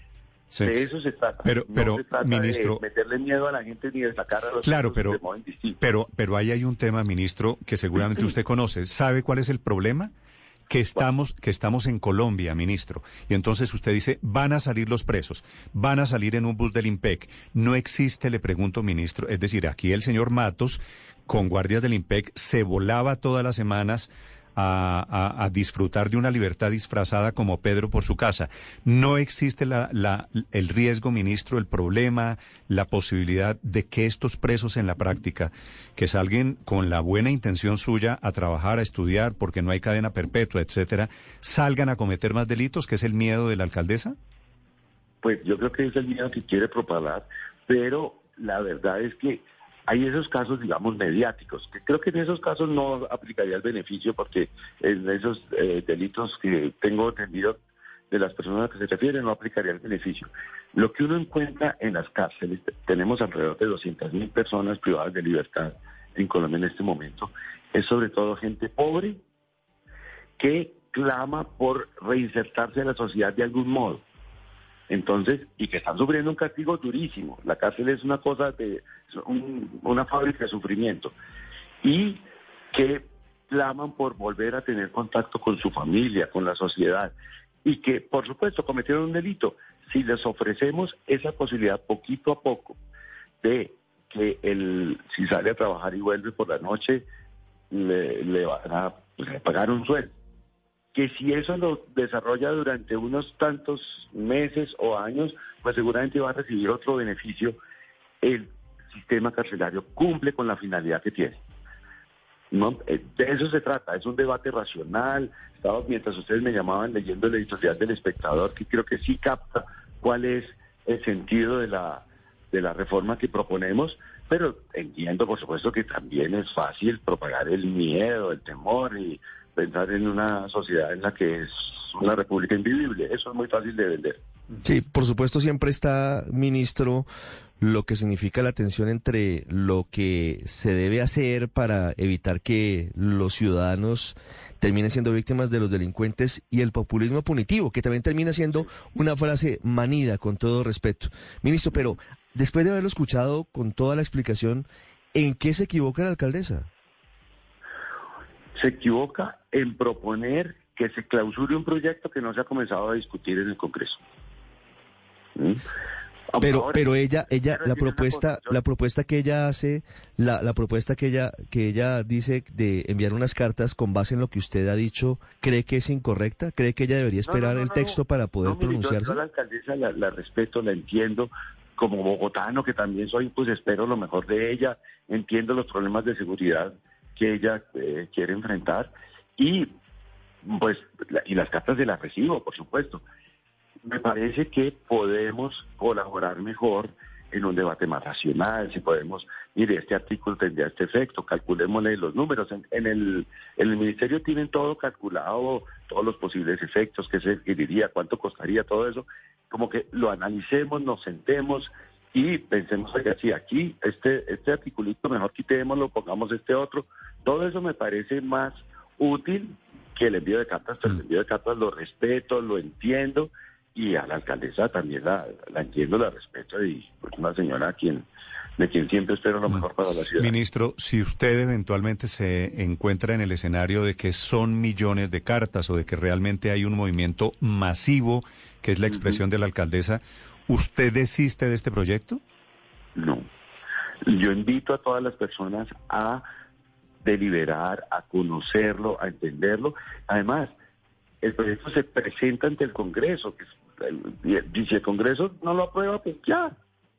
De eso se trata. Pero, pero se trata ministro, de meterle miedo a la gente ni de sacar a los claro, pero, pero, pero ahí hay un tema, ministro, que seguramente usted conoce. ¿Sabe cuál es el problema? Que estamos, que estamos en Colombia, ministro. Y entonces usted dice, van a salir los presos, van a salir en un bus del IMPEC. No existe, le pregunto, ministro. Es decir, aquí el señor Matos, con guardias del IMPEC, se volaba todas las semanas a, disfrutar de una libertad disfrazada como Pedro por su casa. No existe la, el riesgo, ministro, el problema, la posibilidad de que estos presos en la práctica, que salgan con la buena intención suya a trabajar, a estudiar, porque no hay cadena perpetua, etcétera, salgan a cometer más delitos, que es el miedo de la alcaldesa? Pues yo creo que es el miedo que quiere propagar, pero la verdad es que hay esos casos, digamos, mediáticos, que creo que en esos casos no aplicaría el beneficio porque en esos eh, delitos que tengo entendido de las personas a que se refiere no aplicaría el beneficio. Lo que uno encuentra en las cárceles, tenemos alrededor de 200 mil personas privadas de libertad en Colombia en este momento es sobre todo gente pobre que clama por reinsertarse en la sociedad de algún modo. Entonces, y que están sufriendo un castigo durísimo. La cárcel es una cosa de una fábrica de sufrimiento. Y que claman por volver a tener contacto con su familia, con la sociedad. Y que, por supuesto, cometieron un delito. Si les ofrecemos esa posibilidad poquito a poco de que el, si sale a trabajar y vuelve por la noche, le, van a pues, pagar un sueldo que si eso lo desarrolla durante unos tantos meses o años, pues seguramente va a recibir otro beneficio. El sistema carcelario cumple con la finalidad que tiene. Eh, de eso se trata, es un debate racional. Mientras ustedes me llamaban leyendo la editorial del espectador, que creo que sí capta cuál es el sentido de la, de la reforma que proponemos, pero entiendo, por supuesto, que también es fácil propagar el miedo, el temor y pensar en una sociedad en la que es una república invivible. Eso es muy fácil de vender. Sí, por supuesto siempre está, ministro, lo que significa la tensión entre lo que se debe hacer para evitar que los ciudadanos terminen siendo víctimas de los delincuentes y el populismo punitivo, que también termina siendo una frase manida, con todo respeto. Ministro, pero después de haberlo escuchado con toda la explicación, ¿en qué se equivoca la alcaldesa? Se equivoca en proponer que se clausure un proyecto que no se ha comenzado a discutir en el Congreso. ¿Mm? Pero, pero ella, ella, la propuesta, la propuesta que ella hace, la, la propuesta que ella, que ella dice de enviar unas cartas con base en lo que usted ha dicho, ¿cree que es incorrecta? ¿Cree que ella debería esperar el texto para poder pronunciarse? Yo, la alcaldesa la, respeto, la entiendo, como bogotano que también soy, pues espero lo mejor de ella, entiendo los problemas de seguridad que ella eh, quiere enfrentar y pues y las cartas de la recibo, por supuesto. Me parece que podemos colaborar mejor en un debate más racional, si podemos, mire, este artículo tendría este efecto, calculémosle los números. En, el, en el ministerio tienen todo calculado, todos los posibles efectos, qué se adquiriría, cuánto costaría, todo eso. Como que lo analicemos, nos sentemos y pensemos, oiga, si aquí este, este articulito mejor quitémoslo, pongamos este otro. Todo eso me parece más útil que el envío de cartas, pero el mm. envío de cartas lo respeto, lo entiendo y a la alcaldesa también la, la entiendo, la respeto y es una señora a quien de quien siempre espero lo mejor para la ciudad. Ministro, si usted eventualmente se encuentra en el escenario de que son millones de cartas o de que realmente hay un movimiento masivo, que es la expresión de la alcaldesa, ¿Usted desiste de este proyecto? No. Yo invito a todas las personas a deliberar, a conocerlo, a entenderlo. Además, el proyecto se presenta ante el Congreso. Que si el Congreso no lo aprueba, pues ya.